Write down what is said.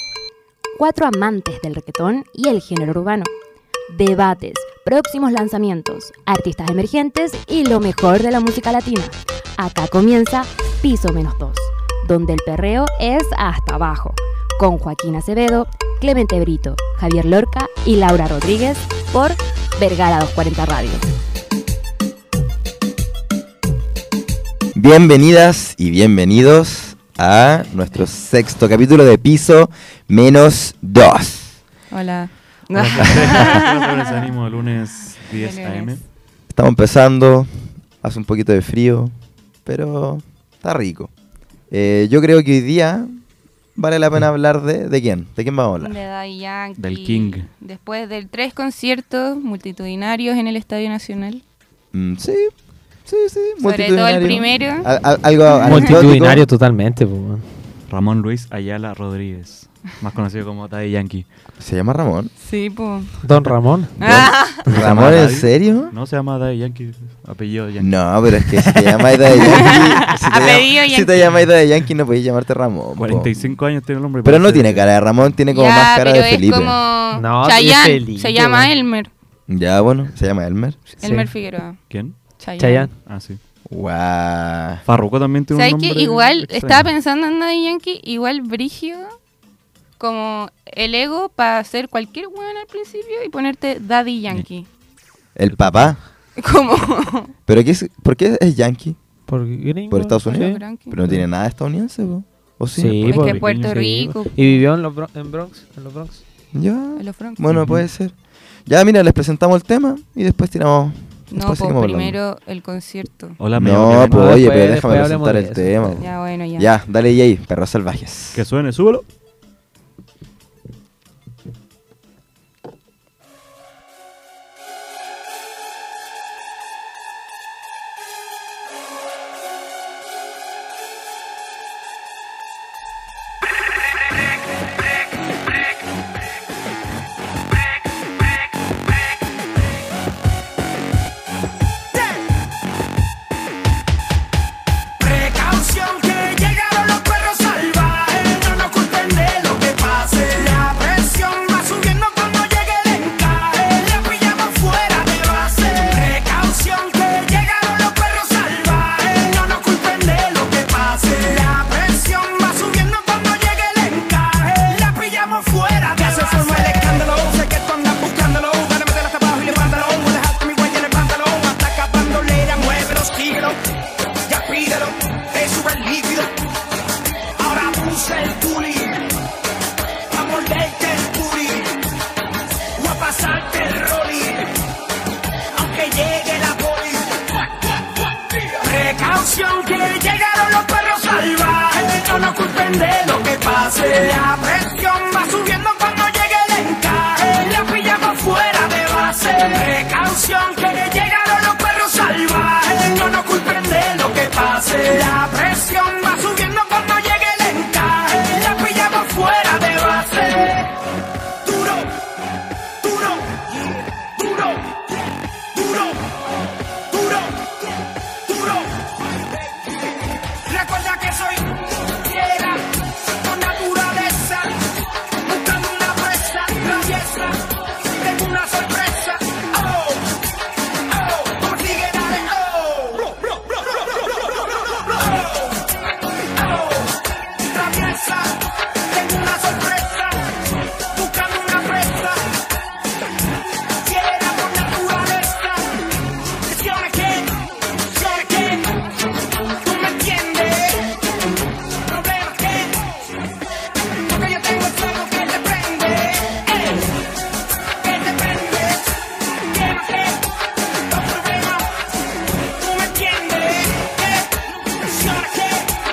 Cuatro amantes del reggaetón y el género urbano. Debates, próximos lanzamientos, artistas emergentes y lo mejor de la música latina. Acá comienza Piso menos 2, donde el perreo es hasta abajo, con Joaquín Acevedo, Clemente Brito, Javier Lorca y Laura Rodríguez por Vergara 240 Radio. Bienvenidas y bienvenidos a nuestro sexto capítulo de Piso menos 2. Hola. Nosotros les animo lunes 10 AM. Estamos empezando, hace un poquito de frío, pero está rico. Eh, yo creo que hoy día vale la Mm. pena hablar de... ¿De quién? ¿De quién vamos a De hablar? Daddy Yankee. Del King. Después de tres conciertos multitudinarios en el Estadio Nacional. Mm, sí, sí, sí. Sobre todo el multitudinario. primero. A- a- algo anecdótico. Multitudinario totalmente, po, weón. Ramón Luis Ayala Rodríguez, más conocido como Daddy Yankee. ¿Se llama Ramón? Sí, po. Don Ramón. Ah. ¿Ramón en Daddy? serio? No se llama Daddy Yankee, apellido Yankee. No, pero es que si te llamáis de Yankee, si te, Apellido llam- si Yankee. te llamáis de Yankee no podéis llamarte Ramón. po. 45 años tiene el hombre. Pero parece- no tiene cara de Ramón, tiene como ya, más cara pero de Felipe. es como No, sí, Chayanne. Felipe, Se llama weón. Elmer. Ya, bueno, se llama Elmer. Elmer Sí. Figueroa. ¿Quién? Chayanne. Chayanne. Ah, sí. Guau. Farruko también tiene un ¿Sabes nombre. qué? Igual, extraño. estaba pensando en Daddy Yankee, igual Brigio, como el ego para hacer cualquier weón al principio y ponerte Daddy Yankee. El papá. Como... ¿Pero qué es, por qué es Yankee? Por gringo. ¿Por Estados Por Unidos? los Yankees. Pero no tiene nada estadounidense, po. ¿o sí? Sí, Es po, que pues, sí, Puerto sí, Rico. po. Y vivió en, los Bro- en Bronx, en los Bronx. Ya. Los Broncos. Bueno, Ujú. puede ser. Ya, mira, les presentamos el tema y después tiramos. No, después seguimos po, hablando. primero el concierto. Hola, me llamo No, Kevin. pues después- oye, pero después déjame hablemos presentar de el eso. tema. po. Ya, bueno, ya. Ya, dale, Jay, perros salvajes. Que suene, súbelo. Precaución que llegaron los perros salvajes, no nos culpen de lo que pase. La presión va subiendo cuando llegue el encaje, la pillamos fuera de base. Precaución que llegaron los perros salvajes, no nos culpen de lo que pase. La presión va subiendo cuando llegue el encaje, la pillamos fuera de base. Ya se formó el escándalo, sé que tú andas buscándolo, dale meter hasta abajo y levántalo, voy a dejarte mi huella en el pantalón, ataca bandolera, mueve los tigros. Ya pídelo, te sube el líquido. Ahora puse el tuli. A morderte el tuli. O a pasarte el roli. Aunque llegue la poli. Precaución que llegaron los perros salvajes. No nos culpen de lo que pase. La presión va subiendo cuando llegue el encaje. La pillamos fuera de base. Precaución que llegaron los perros salvajes. No nos culpen de lo que pase. La presión va subiendo cuando llegue el encaje. La pillamos fuera de base. Duro, duro, duro, duro, duro duro. Recuerda que soy fiera, con naturaleza, buscando una presa, traviesa, tengo una sorpresa. Oh, oh, como sigue, dale, oh. Oh, oh, traviesa, tengo una sorpresa, buscando una presa. Fiera por naturaleza, yo me quedo, yo me quedo, tú me entiendes, problema que, porque yo tengo el fuego que te prende, eh, que te prende, quédate, no hay problema, tú me entiendes, eh, yo me quedo,